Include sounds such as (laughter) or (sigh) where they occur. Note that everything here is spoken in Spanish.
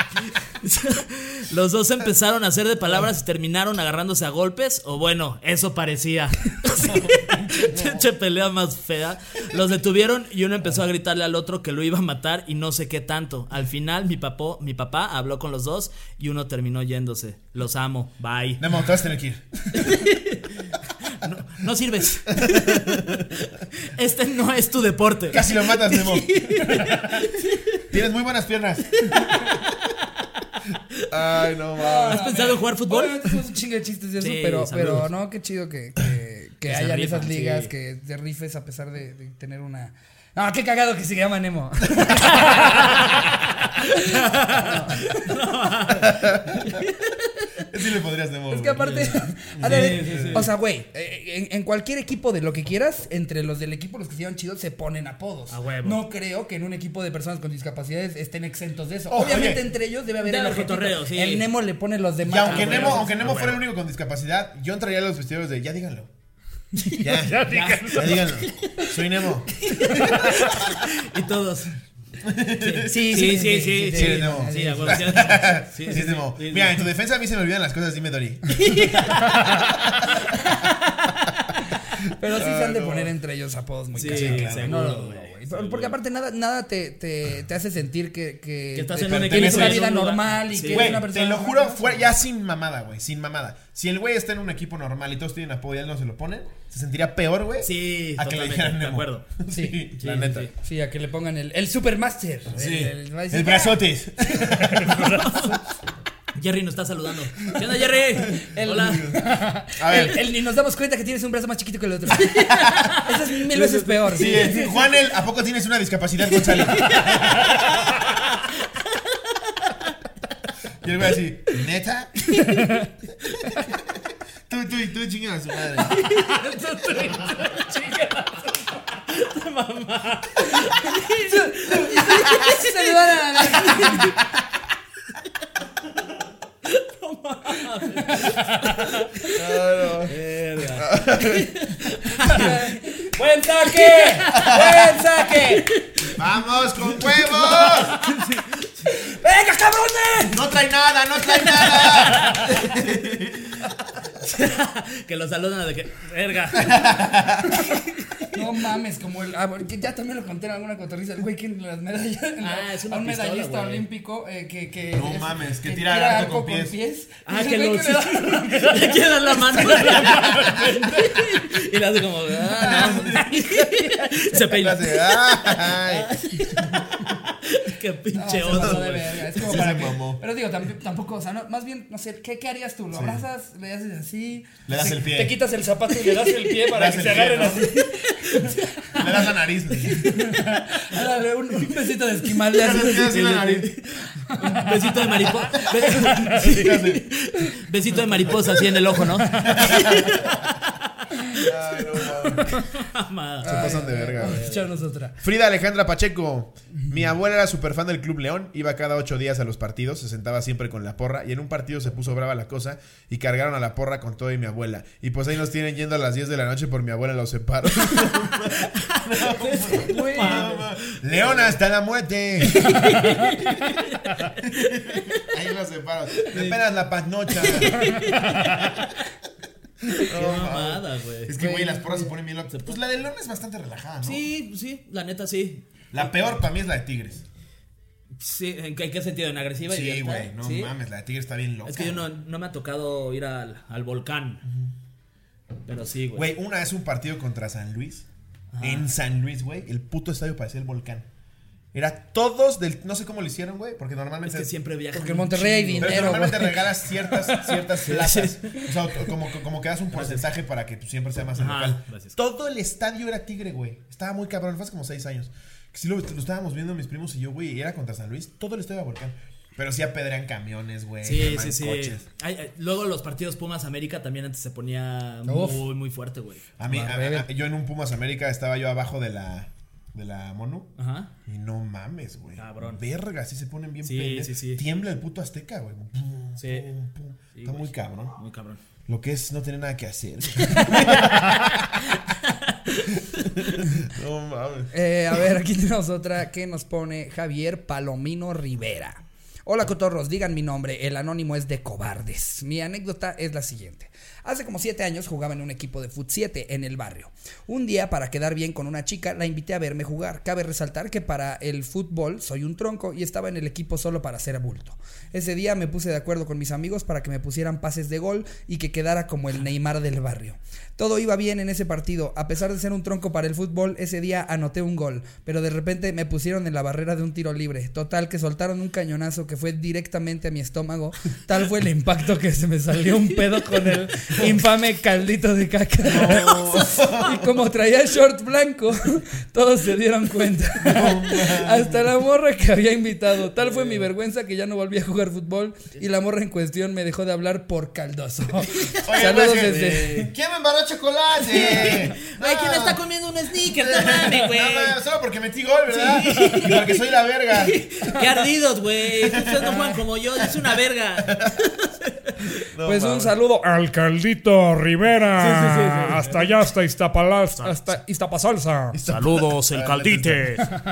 Los dos empezaron a hacer de palabras y terminaron agarrándose a golpes, o bueno, eso parecía. Che pelea más fea. Los detuvieron y uno empezó a gritarle al otro que lo iba a matar y no sé qué tanto. Al final mi papá, mi papá habló con los dos y uno terminó yéndose. Los amo, bye. Nemo, te vas a tener que ir. No sirves. Este no es tu deporte. Casi lo matas, Nemo. Tienes muy buenas piernas. Ay, no mames. ¿Has pensado en jugar fútbol? Obviamente son un chingo de chistes y eso, Sí, pero, saludos. pero no, qué chido que, que, que se hayan rifan, esas ligas, sí. que te rifes a pesar de, de tener una. Ah, qué cagado que se llama Nemo. Sí le podrías, Nemo. Es que aparte, (laughs) ha de haber- o sea, güey, eh, en, en cualquier equipo de lo que quieras, entre los del equipo, los que se llevan chidos, se ponen apodos. A huevo. No creo que en un equipo de personas con discapacidades estén exentos de eso. Ojo, Obviamente oye. entre ellos debe haber Debe el haber ajetito. cotorreo, sí. El Nemo le pone los demás. Y aunque Ah, Nemo, güey. aunque Nemo fuera el único con discapacidad, yo entraría a los vestidores de ya (laughs) díganlo. Ya, ya, Ya, diga- díganlo. Soy (laughs) Nemo. Y todos. Sí, Sí, sí, sí. sí, Sí, de nuevo. sí, a huevo, sí. Sí, Sí, sí, es Nemo. sí, sí. Mira, en tu defensa a mí se me olvidan las cosas, dime Dori. (laughs) Pero sí se Ah, han de poner entre ellos apodos muy Sí, caros. claro, No lo seguro, dudo, güey, güey. Pero- Porque aparte nada, nada te, te, te hace sentir que, que, Que estás te- en un que equipo, tienes una en vida un lugar. normal y Sí. que eres Güey, una persona. te lo juro, normal. fuera, ya sin mamada, güey, sin mamada. Si el güey está en un equipo normal y todos tienen apodo y él no se lo ponen, se sentiría peor, güey. Sí, a que le totalmente, dijeran de Nemo. acuerdo. (laughs) Sí, Sí, la sí, neta. sí. Sí, a que le pongan el, el Supermaster. Sí. El, El, el- el- brazotes. Jerry nos está saludando. ¿Qué onda, Jerry? El- Hola. A ver. El- el- y nos damos cuenta que tienes un brazo más chiquito que el (laughs) otro. Eso es mil veces peor. Sí, es- Juanel, ¿a poco tienes una discapacidad, González? Y el güey así, ¿neta? tú, tú, tú chingas a su madre. Saludan a la- ¡Buen saque! ¡Buen saque! ¡Vamos con huevos! ¡Venga, cabrones! ¡No trae nada, no trae nada! que los saludan de que. Verga. No mames, como el. ah, porque ya también lo conté en alguna cotorriza. El güey que en las medallas. en la- Ah, es una a un pistola, medallista güey. olímpico eh, que, que. No es- mames, que tira arco con pies. Ah, Y que el lo. güey (laughs) que le da- (laughs) Le queda la mano. y le hace como. Ah, no. (laughs) Se peina. Clase, ay. Qué No, pinche Ah, se oso, pasó de güey. verga, es como Sí, para se que- mamó. Pero digo, tam- tampoco, o sea, no, más bien, no sé, ¿qué, qué harías tú? ¿Lo abrazas? ¿Le haces así? Le das Te- el pie. Te quitas el zapato y le das el (laughs) pie para Le das que el se pie, agarren ¿no? así. Le das la nariz. (laughs) Ah, dale, un, un besito de esquimal le (laughs) Le haces. das así la nariz. Besito de mariposa. Sí, clase. (laughs) Besito de mariposa así en el ojo, ¿no? Mamada. Se pasan de verga, güey. Echarnos otra. Frida Alejandra Pacheco. Mi abuela era súper fan del Club León. Iba cada ocho días a los partidos. Se sentaba siempre con la porra. Y en un partido se puso brava la cosa. Y cargaron a la porra con todo y mi abuela. Y pues ahí nos tienen yendo a las 10 de la noche por mi abuela los (laughs) separo. Güey, León hasta la muerte. ahí los separo. Me esperas la panocha. Qué mamada, güey. Es que, güey, las porras se ponen bien locas. Pues la de León es bastante relajada, ¿no? Sí, sí, la neta sí. La peor para mí es la de Tigres. Sí, ¿en qué, en qué sentido? ¿En agresiva? y Sí, directa? güey, no ¿Sí? mames, la de Tigres está bien loca. Es que yo no, no me ha tocado ir al, al volcán. Pero sí, güey. Güey, una vez un partido contra San Luis. En San Luis, güey. El puto estadio parecía el volcán. Era todos del. No sé cómo lo hicieron, güey. Porque normalmente. Es que siempre viajan. Porque en Monterrey hay pero dinero, normalmente güey. regalas ciertas, (laughs) ciertas plazas. O sea, o- como, como que das un porcentaje para que pues, siempre sea más el Ajá, local. gracias. Todo el estadio era tigre, güey. Estaba muy cabrón. Fue hace como seis años. Que sí lo, lo estábamos viendo mis primos y yo, güey. Y era contra San Luis. Todo el estadio era volcán. Pero sí apedrean camiones, güey. Sí, queman sí, sí. coches. Ay, ay, luego los partidos Pumas América también antes se ponía Uf. muy, muy fuerte, güey. A mí, a- Barrera. a- yo en un Pumas América estaba yo abajo de la, de la Monu. Ajá. Y no mames, güey. Cabrón. Verga, sí se ponen bien Sí, pendejos. sí, sí. Tiembla el puto Azteca, güey. Pum, Sí. pum, pum. Sí, Está güey. muy cabrón. Muy cabrón. Lo que es no tener nada que (laughs) hacer. no mames. Eh, a ver, aquí (laughs) tenemos otra que nos pone Javier Palomino Rivera. Hola cotorros, digan mi nombre, el anónimo es de cobardes. Mi anécdota es la siguiente. Hace como siete años jugaba en un equipo de Foot 7 en el barrio. Un día, para quedar bien con una chica, la invité a verme jugar. Cabe resaltar que para el fútbol soy un tronco y estaba en el equipo solo para hacer bulto. Ese día me puse de acuerdo con mis amigos para que me pusieran pases de gol y que quedara como el Neymar del barrio. Todo iba bien en ese partido. A pesar de ser un tronco para el fútbol, ese día anoté un gol, pero de repente me pusieron en la barrera de un tiro libre. Total, que soltaron un cañonazo que fue directamente a mi estómago. Tal fue el impacto que se me salió un pedo con el infame caldito de caca. (laughs) Y como traía short blanco, todos se dieron cuenta. Hasta la morra que había invitado. Tal fue Eh. mi vergüenza que ya no volví a jugar fútbol y la morra en cuestión me dejó de hablar por caldoso. (laughs) Oye, Saludos güey, desde... ¿Quién me embarró chocolate? (laughs) Güey, ¿quién No. está comiendo un sneaker? No mames, güey. No mames, solo porque metí gol, ¿verdad? Y porque soy la verga. Qué ardidos, güey. Ustedes no juegan como yo, es una verga. No Pues un mames. saludo Alcaldito Rivera. Sí, sí, sí, sí. Hasta allá, hasta Iztapalaz, hasta Iztapasalsa. Saludos, el caldite.